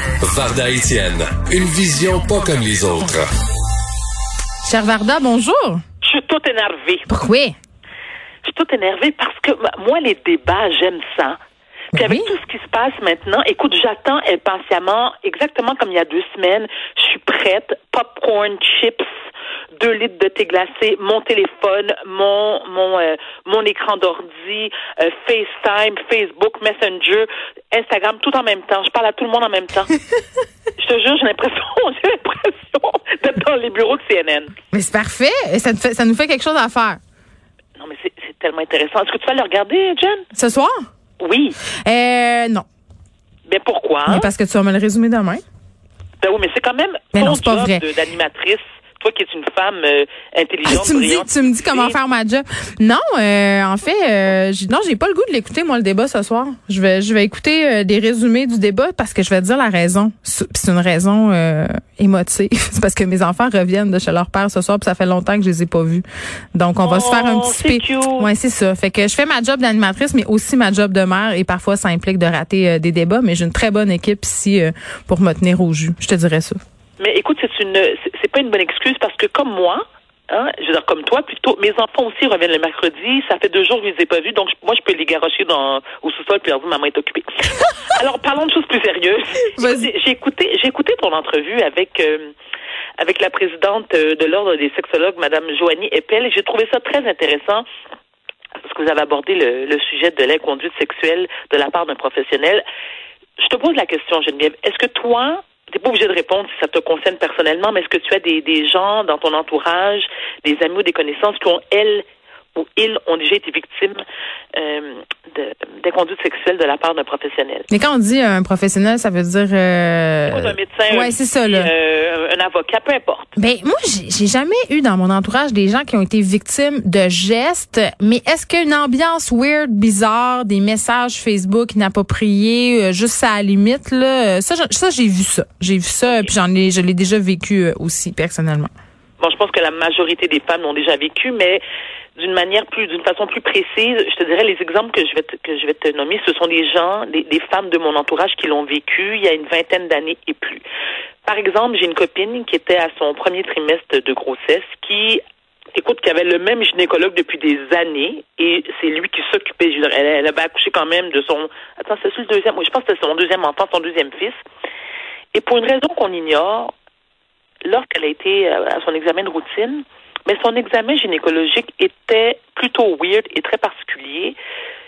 Varda Etienne, une vision pas comme les autres. Cher Varda, bonjour. Je suis toute énervée. Pourquoi? Je suis toute énervée parce que moi, les débats, j'aime ça. Puis avec tout ce qui se passe maintenant, écoute, j'attends impatiemment, exactement comme il y a deux semaines, je suis prête, popcorn, chips, deux litres de thé glacé, mon téléphone, mon mon euh, mon écran d'ordi, euh, FaceTime, Facebook, Messenger, Instagram, tout en même temps. Je parle à tout le monde en même temps. Je te jure, j'ai l'impression, j'ai l'impression d'être dans les bureaux de CNN. Mais c'est parfait. Ça, ça nous fait quelque chose à faire. Non, mais c'est tellement intéressant. Est-ce que tu vas le regarder, Jen? Ce soir? Oui. Euh, non. Mais pourquoi? Mais parce que tu vas me le résumer demain. Ben oui, mais c'est quand même mais ton non, pas job vrai. d'animatrice toi qui es une femme euh, intelligente, ah, tu me dis, tu me dis comment faire ma job. Non, euh, en fait, euh, j'ai- non, j'ai pas le goût de l'écouter moi le débat ce soir. Je vais, je vais écouter euh, des résumés du débat parce que je vais te dire la raison. C'est c'est une raison euh, émotive. C'est parce que mes enfants reviennent de chez leur père ce soir, puis ça fait longtemps que je les ai pas vus. Donc on va se faire un Oh, petit c'est cute. Ouais, c'est ça. Fait que je fais ma job d'animatrice, mais aussi ma job de mère, et parfois ça implique de rater des débats. Mais j'ai une très bonne équipe ici euh, pour me tenir au jus. Je te dirais ça. Mais écoute, c'est une, c'est- pas une bonne excuse parce que comme moi, hein, je veux dire comme toi plutôt, mes enfants aussi reviennent le mercredi. Ça fait deux jours que je les ai pas vus, donc je- moi je peux les garocher dans au sous-sol puis leur dire maman est occupée. Alors parlons de choses plus sérieuses. J'ai écouté, j'ai écouté ton entrevue avec. euh, avec la présidente euh, de l'ordre des sexologues, Madame Joanie Eppel, et j'ai trouvé ça très intéressant parce que vous avez abordé le, le sujet de l'inconduite sexuelle de la part d'un professionnel. Je te pose la question, Geneviève. Est-ce que toi, t'es pas obligé de répondre si ça te concerne personnellement, mais est-ce que tu as des, des gens dans ton entourage, des amis ou des connaissances qui ont, elles ou ils, ont déjà été victimes euh, de- d'inconduite sexuelle de la part d'un professionnel? Mais quand on dit un professionnel, ça veut dire. Euh... Un médecin, Ouais, un, c'est ça là. euh, un avocat, peu importe. Ben moi, j'ai jamais eu dans mon entourage des gens qui ont été victimes de gestes, mais est-ce qu'une ambiance weird, bizarre, des messages Facebook inappropriés, euh, juste à la limite là, euh, ça, j'ai vu ça, j'ai vu ça, puis j'en ai, je l'ai déjà vécu aussi personnellement. Bon, je pense que la majorité des femmes l'ont déjà vécu, mais d'une manière plus, d'une façon plus précise, je te dirais les exemples que je vais te, que je vais te nommer, ce sont des gens, des, femmes de mon entourage qui l'ont vécu il y a une vingtaine d'années et plus. Par exemple, j'ai une copine qui était à son premier trimestre de grossesse, qui écoute, qui avait le même gynécologue depuis des années, et c'est lui qui s'occupait. Elle, elle avait accouché quand même de son, attends, c'est le deuxième, oui, je pense que c'était son deuxième enfant, son deuxième fils. Et pour une raison qu'on ignore, lorsqu'elle a été à son examen de routine, mais son examen gynécologique était plutôt weird et très particulier.